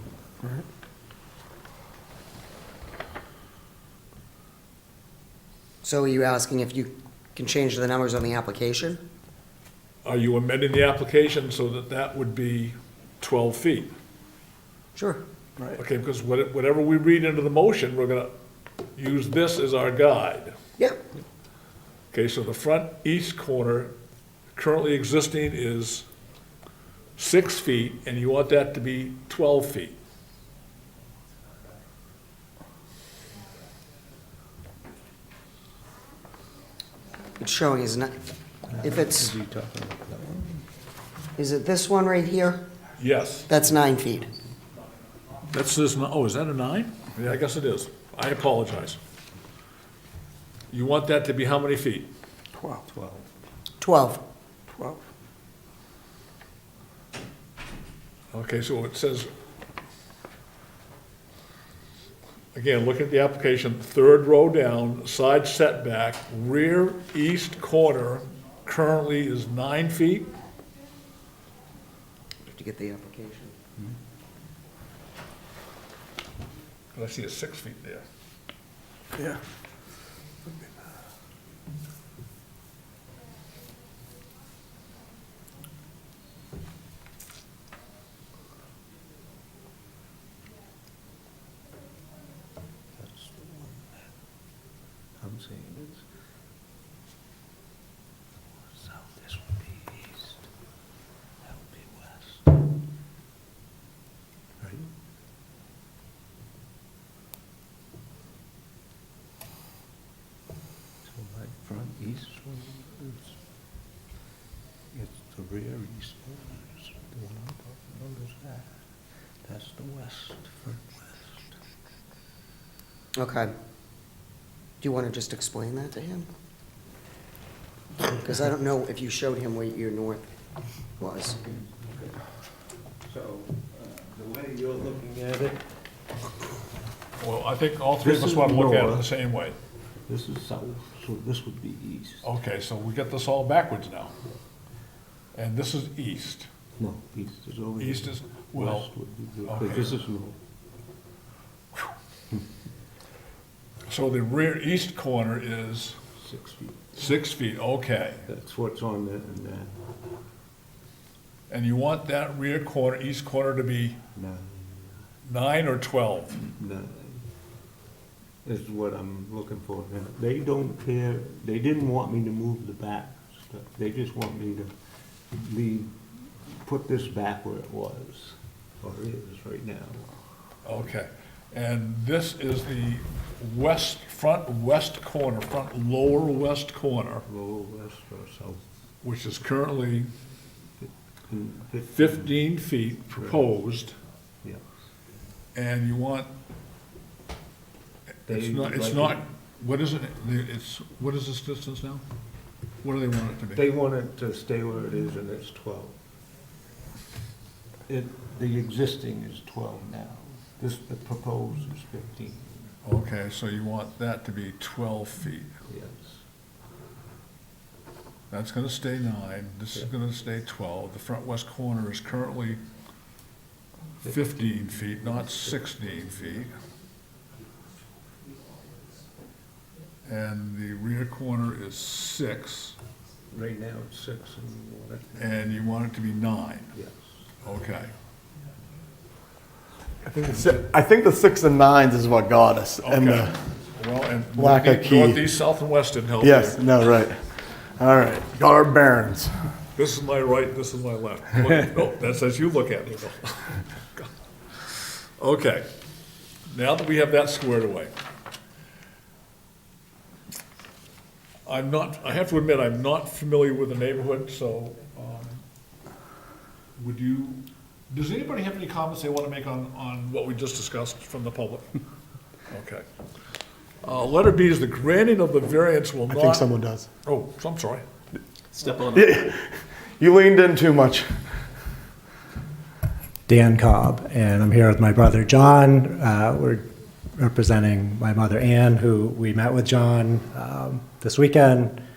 So are you asking if you can change the numbers on the application? Are you amending the application so that that would be 12 feet? Sure. Okay, because what- whatever we read into the motion, we're going to use this as our guide. Yeah, Okay, so the front east corner currently existing is six feet, and you want that to be 12 feet. it's showing is not, if it's, is it this one right here? Yes, That's nine feet. that's this, n- oh, is that a nine? Yeah, I guess it is. I apologize. You want that to be how many feet? 12. 12. Twelve. 12. Okay, so it says, again, look at the application, third row down, side setback, rear east corner currently is nine feet. Have to get the application. I see a six feet there. Yeah. I'm saying it's south, this would be east, that would be west. Right? So like front east one is, it's the rear east one, is the one I'm talking about is that. That's the west, front west. Okay. Do you want to just explain that to him? Because I don't know if you showed him where your north was. So, uh, the way you're looking at it, Well, I think all three of This us is want to look at it the north. same way. This is south, so this would be east. Okay, so we get this all backwards now. And this is east. No, east is over here. East is, well, West would be, the- okay. but this is north. so the rear east corner is six feet. six feet, okay. That's what's on there and then And you want that rear corner, east corner to be nine, nine or 12? nine is what I'm looking for. And They don't care, they didn't want me to move the back stuff. They just want me to leave, put this back where it was, or is right now. Okay, and this is the west, front west corner, front lower west corner, Lower west or south. which is currently and fif- fifteen feet proposed, Yeah. and you want, it's They not, it's like not, it- what is it, it's, what is this distance now? What do they want it to be? They want it to stay where it is, and it's 12. It, the existing is 12 now. This, the proposed is 15, Okay, so you want that to be twelve feet. yes. That's gonna stay nine, this is Yeah. gonna stay twelve. The front west corner is currently fifteen feet, not sixteen feet. And the rear corner is six, Right now, it's six and one, and you want it to be nine, yes. okay. I think the si- I think the six and nines is what got us. And uh, Okay. the, Well, and Lack of northeast, key. northeast, south, and west didn't help you. yes, no, right. All right, got our bearings. This is my right, this is my left. Look- No, that's as you look at it. Okay, now that we have that squared away. I'm not, I have to admit, I'm not familiar with the neighborhood, so, um, would you, does anybody have any comments they want to make on, on what we just discussed from the public? Okay. Uh, letter B is the granting of the variance will I not. think someone does. Oh, I'm sorry. You leaned in too much. Dan Cobb, and I'm here with my brother John. Uh, We're representing my mother Ann, who we met with John um, this weekend,